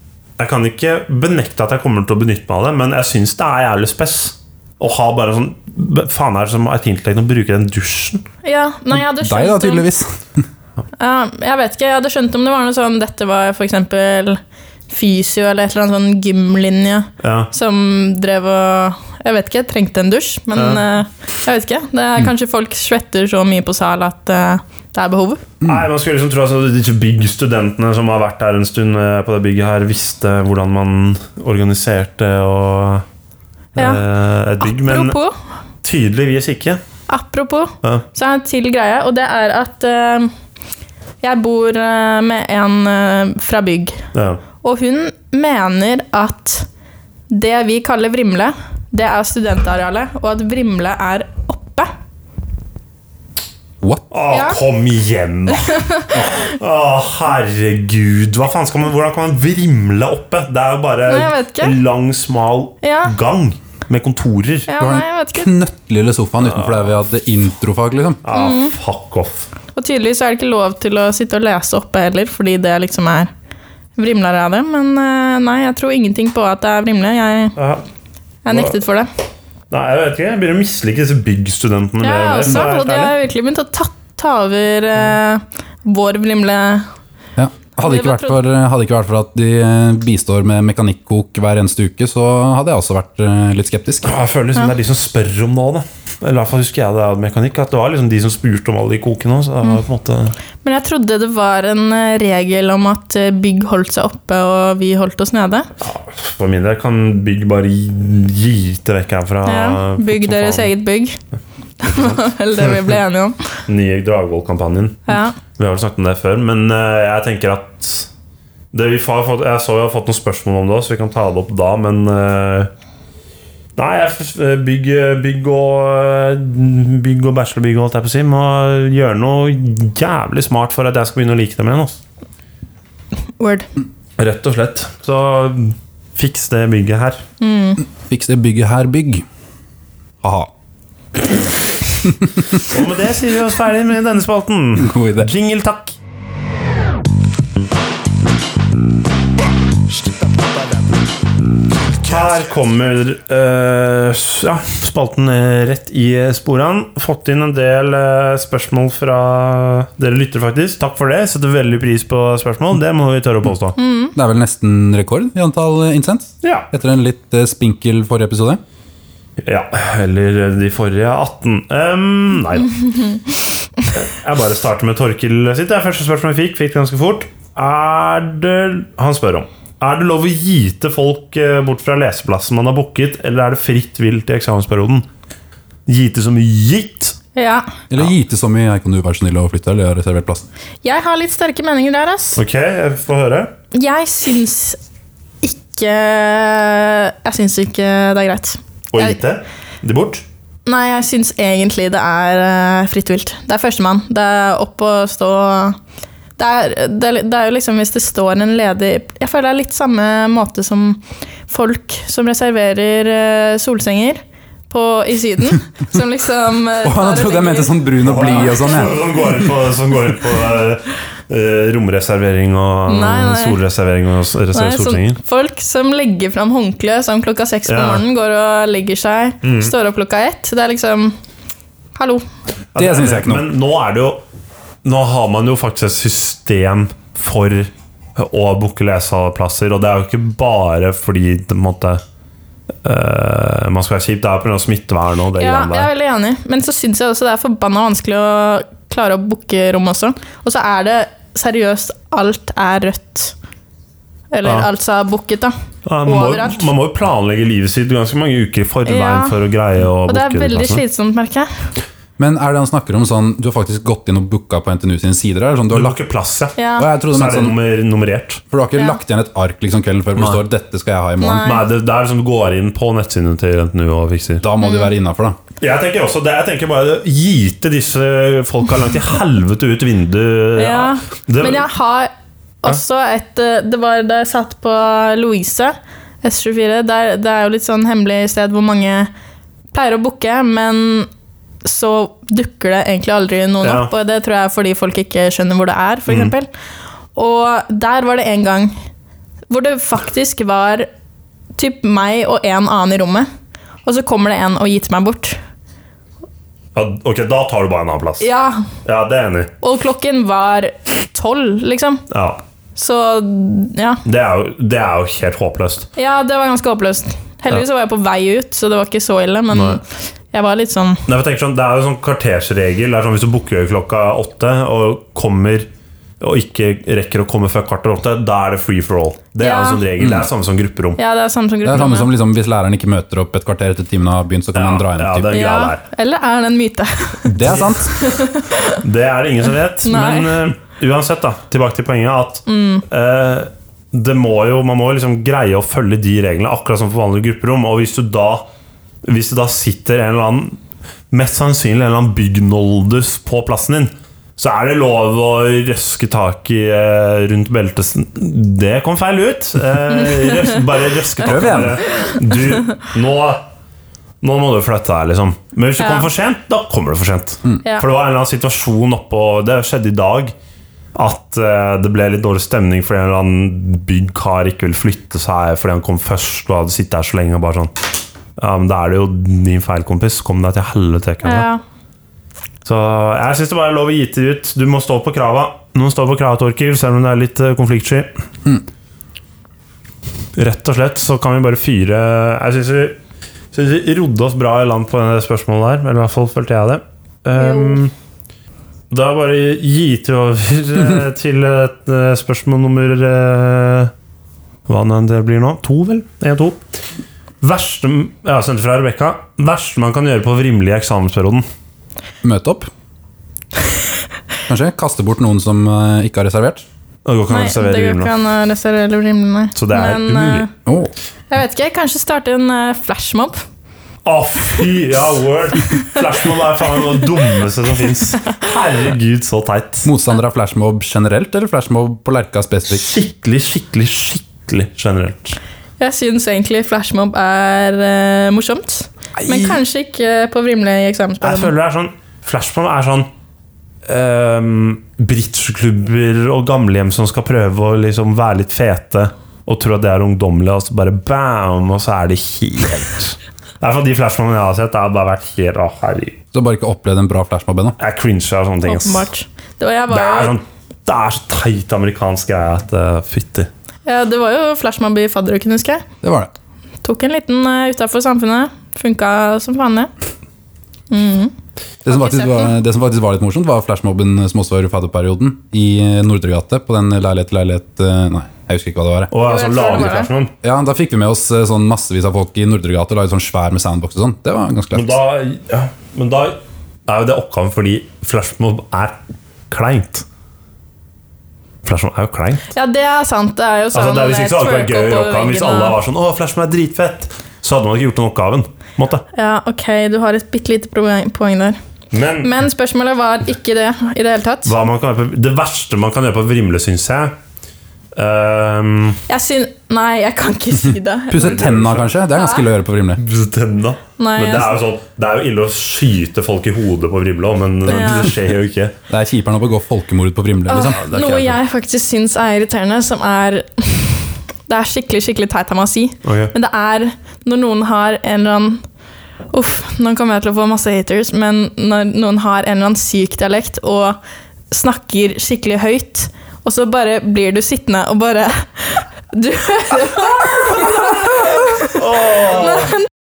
Jeg kan ikke benekte at jeg kommer til å benytte meg av det, men jeg syns det er jævlig spess å ha bare sånn b- Faen, er det som IT-intellekt å bruke den dusjen? Ja, nei, jeg, hadde Deg, skjønt da, tydeligvis. Om, ja, jeg vet ikke, jeg hadde skjønt om det var noe sånn Dette var for eksempel fysio eller et eller annet sånn gymlinje Ja. som drev og Jeg vet ikke, trengte en dusj, men Ja. Mm. eh, jeg vet ikke. Det er kanskje folk svetter så mye på sal at eh, det er behov. Nei, Man skulle liksom tro at altså, disse byggstudentene som har vært her en stund eh, på det bygget her, visste hvordan man organiserte og eh, et bygg, men Apropos, tydeligvis ikke. apropos Ja. Så er det en til greie, og det er at eh, jeg bor eh, med en eh, fra bygg. Ja. Og hun mener at det vi kaller Vrimle, det er studentarealet, og at Vrimle er oppe. What? Å, Ja. kom igjen, da! Å, herregud. Hva faen skal man, hvordan kan man vrimle oppe? Det er jo bare Nei, jeg vet ikke. en lang, smal Ja. gang med kontorer. Ja, Du har nei, jeg vet den ikke. knøttlille sofaen utenfor der vi hadde introfag, liksom. Ah, Mm. fuck off. Og tydeligvis er det ikke lov til å sitte og lese oppe heller, fordi det liksom er Vrimlearealet. Men eh, nei, jeg tror ingenting på at det er Vrimle. Jeg, Ja. jeg nektet for det. Nei, jeg vet ikke. Jeg begynner å mislike disse byggstudentene mer Ja, og mer, også, for å være og de helt ærlig. har virkelig begynt å ta, ta over eh, vår Vrimle. Ja. Hadde, ikke vært for, hadde ikke vært for at de eh, bistår med mekanikkok hver eneste uke, så hadde jeg også vært eh, litt skeptisk. Ja, Jeg føler liksom det er de som spør om noe. Da. Eller i hvert fall husker jeg det av mekanikk. At det var liksom de som spurte om alle de kokene. Så det Mm. var på en måte Men jeg trodde det var en eh, regel om at eh, bygg holdt seg oppe og vi holdt oss nede. ah, For min del kan bygg bare gi- gite vekk herfra. Ja, bygg Som deres faen. eget bygg. Eller det vi ble enige om. Nye Dragvoll-kampanjen. Ja. Vi har vel snakket om det før, men eh, jeg tenker at det vi har fått, Jeg så jeg har fått noen spørsmål om det, så vi kan ta det opp da, men eh, Nei, jeg, f- bygg, bygg og eh, Bygg og bachelorbygg og alt jeg på å si. Må gjøre noe jævlig smart for at jeg skal begynne å like dem igjen. Altså. Word. Rett og slett. Så fiks det bygget her. Fiks det bygget her, bygg. Haha. Og med det sier vi oss ferdig med denne spalten. God idé. Jingle, takk. Her kommer eh, s- ja, spalten eh, rett i sporene. Fått inn en del eh, spørsmål fra dere lyttere, faktisk. Takk for det. Setter veldig pris på spørsmål. Det må vi tørre å påstå. Mm. Det er vel nesten rekord i antall eh, innsendt? Ja. Etter en litt eh, spinkel forrige episode. Ja, eller eh, de forrige 18. Um, nei da. Jeg bare starter med Torkil sitt. Det er første spørsmål jeg fikk. Fikk det ganske fort. Er det Han spør om Er det lov å gite folk eh, bort fra leseplassen man har booket, eller er det fritt vilt i eksamensperioden? Gite som gitt? Ja. Eller gite så mye, jeg kan du være så snill å flytte, eller jeg har reservert plassen. Jeg har litt sterke meninger der, ass. Ok, jeg får høre. Jeg syns ikke Jeg syns ikke det er greit. Å Jeg- gite de bort? Nei, jeg syns egentlig det er eh, fritt vilt. Det er førstemann. Det er opp og stå. Det er, det, er, det er jo liksom hvis det står en ledig Jeg føler det er litt samme måte som folk som reserverer eh, solsenger på, i Syden. som liksom eh, Å, tar jeg og trodde jeg mente legger- sånn brun og blid og sånn. jeg. Som går ut på, som går ut på eh, romreservering og Nei, nei. solreservering og s- Nei, reservere solsenger. sånn, folk som legger fram håndkle sånn klokka seks på Ja. morgenen, går og legger seg, Mm. står opp klokka ett. Det er liksom Hallo. Ja, Det synes jeg ikke noe om. Men nå er det jo Nå har man jo faktisk et system for å booke lesesaleplasser, og det er jo ikke bare fordi det, på en måte, eh, man skal være kjip. Det er pga. smittevern og det Ja, greiene jeg er der. veldig enig, men så syns jeg også det er forbanna vanskelig å klare å booke rom også. Og så er det seriøst alt er rødt. Eller Ja. alt som er booket, da. Ja, man, må, overalt. man må jo planlegge livet sitt ganske mange uker i forveien Ja. for å greie å Og det er booke veldig plassene. slitsomt, merker jeg. Men er det han snakker om sånn Du har faktisk gått inn og booka på NTNU sine sider? Eller sånn, du Du har lagt, booker plass, ja. Ja. Å, jeg trodde Så det er mente det sånn nummer, nummerert. For du har ikke Ja. lagt igjen et ark liksom kvelden før hvor det Nei. står 'dette skal jeg ha i morgen'? Nei. Nei, det, det er liksom du går inn på nettsidene til NTNU og fikser. Da må du være innafor, da. Jeg tenker også det, jeg tenker bare Gite disse folka langt i helvete ut vinduet. Ja. Det, Men jeg har også et eh, Det var da jeg satt på Louise S24. Der, det er jo litt sånn hemmelig sted hvor mange pleier å booke, men så dukker det egentlig aldri noen Ja. Mm. opp. Og det tror jeg er fordi folk ikke skjønner hvor det er, f.eks. eksempel Og der var det en gang hvor det faktisk var typ meg og en annen i rommet. Og så kommer det en og gitt meg bort. ja, ok, da tar du bare en annen plass. Ja, Ja, det er jeg enig. i. Og klokken var tolv, liksom. Ja, Så ja. det, er jo- det er jo helt håpløst. Ja, det var ganske håpløst. Heldigvis var jeg på vei ut, så det var ikke så ille, men Nei. jeg var litt sånn Nei, for jeg tenker sånn, det er jo sånn kvartersregel. Det er sånn, hvis du booker klokka åtte og kommer og ikke rekker å komme før kvart over åtte, da er det free for all. Det er Ja. en sånn regel. Det er samme som grupperom. Ja, det er samme som Det er samme som grupperommet. liksom, hvis læreren ikke møter opp et kvarter etter timen har begynt, så kan Ja, han dra ja, hjem. det- typ. som- Ja, Ja, eller er det en myte? Det er sant. Det er det ingen som vet. Nei. Mm. Men eh, uansett, da, tilbake til poenget at eh, det må jo, man må jo liksom greie å følge de reglene, akkurat som for vanlige grupperom. Og hvis du da, hvis det da sitter en eller annen Mest sannsynlig en eller annen bygnoldus på plassen din, så er det lov å røske tak i eh, rundt beltet sn- Det kom feil ut! Eh, røs, bare røske tak Prøv igjen. i det. Du, nå nå må du flytte deg, liksom. Men hvis du Ja. kommer for sent, da kommer du for sent. Ja. For det var en eller annen situasjon oppå Det skjedde i dag. At eh, det ble litt dårlig stemning fordi en eller annen byggkar ikke ville flytte seg fordi han kom først og hadde sittet her så lenge. Og bare sånn Ja, men da er det jo din feil, kompis. Kom deg til helvete. ikke sant?» Ja. Så jeg syns det bare er lov å gi til ut. Du må stå på krava. Du må stå på krava, Torkil, selv om det er litt eh, konfliktsky. Rett og slett så kan vi bare fyre Jeg syns vi, synes vi rodde oss bra i land på det spørsmålet der. Eller i hvert fall følte jeg det. Um, da bare gi til over eh, til et eh, spørsmål nummer eh, Hva nå enn det blir nå? To, vel? En, to. Verste, ja, sendt fra Rebekka. Verste man kan gjøre på vrimmelige eksamensperioden. Møte opp. Kanskje kaste bort noen som eh, ikke har reservert. Det går ikke an å Nei, det servere går ikke rimla. an å reservere rimlene. Så det er umulig. eh, Oh. jeg vet ikke, kanskje starte en eh, flashmob? Å, fy! Ja, word! Flashmob er faen meg det dummeste som fins. Herregud, så teit. Motstander av flashmob generelt, eller flashmob på Lerka spesifikt? Skikkelig, skikkelig, skikkelig generelt. Jeg syns egentlig flashmob er eh, morsomt, men kanskje ikke på Vrimle i Jeg eksamensperioden. føler det er sånn Flashmob er sånn ehm, Bridgeklubber og gamlehjem som skal prøve å liksom være litt fete og tro at det er ungdommelig, og så bare bam, og så er det helt I hvert fall de flashmobene jeg har sett, det har bare vært helt Å, herregud. Du har bare ikke opplevd en bra flashmob ennå. Jeg cringer av sånne ting. ass. Åpenbart. Det var, jeg Det var, er jo- sånn det er så teit amerikansk greie at uh, fytti. ja, det var jo flashmob i fadderuken, husker jeg. Det var det. Tok en liten uh, utafor samfunnet. Funka som faen, det. Det som, Har ikke faktisk sett var, det som faktisk var litt morsomt, var flashmobben som også var i fadderperioden. I Nordre gate, på den leilighet til leilighet eh, Nei, jeg husker ikke hva det var. jeg. Og altså, jeg tror det var det. lagerflashen Ja, Da fikk vi med oss eh, sånn massevis av folk i Nordre gate og lagde sånn svær med soundbox og sånn. Det var ganske men, lett. da, ja, men da er jo det oppgaven fordi flashmob er kleint. Flashmob er jo kleint. Ja, det er sant. Det er jo sånn Altså, det er hvis ikke så hadde det vært gøy twerk i opp på oppgaven. Hvis veggen alle og- var sånn 'Å, flashmob er dritfett', så hadde man ikke gjort den oppgaven. på en Måte. Ja, ok, du har et bitte lite poeng poeng der. Men Men spørsmålet var ikke det i det hele tatt. hva man kan gjøre på, det verste man kan gjøre på Vrimle, syns jeg ehm, Jeg syn... Nei, jeg kan ikke si det. Pusse tenna, kanskje? Det er ganske ille å gjøre på Vrimle. Tenna? Nei, men altså- det er, jeg- jo sånn, det er jo ille å skyte folk i hodet på Vrimle, også, men Ja. det skjer jo ikke. Det er kjipere enn å begå folkemord på Vrimle. Åh, Liksom. det er ikke Ah, noe jeg. jeg faktisk syns er irriterende, som er Det er skikkelig skikkelig teit av meg å si, Ok. men det er når noen har en eller annen Uff, nå kommer jeg til å få masse haters, men når noen har en eller annen syk dialekt og snakker skikkelig høyt, og så bare blir du sittende og bare Du hører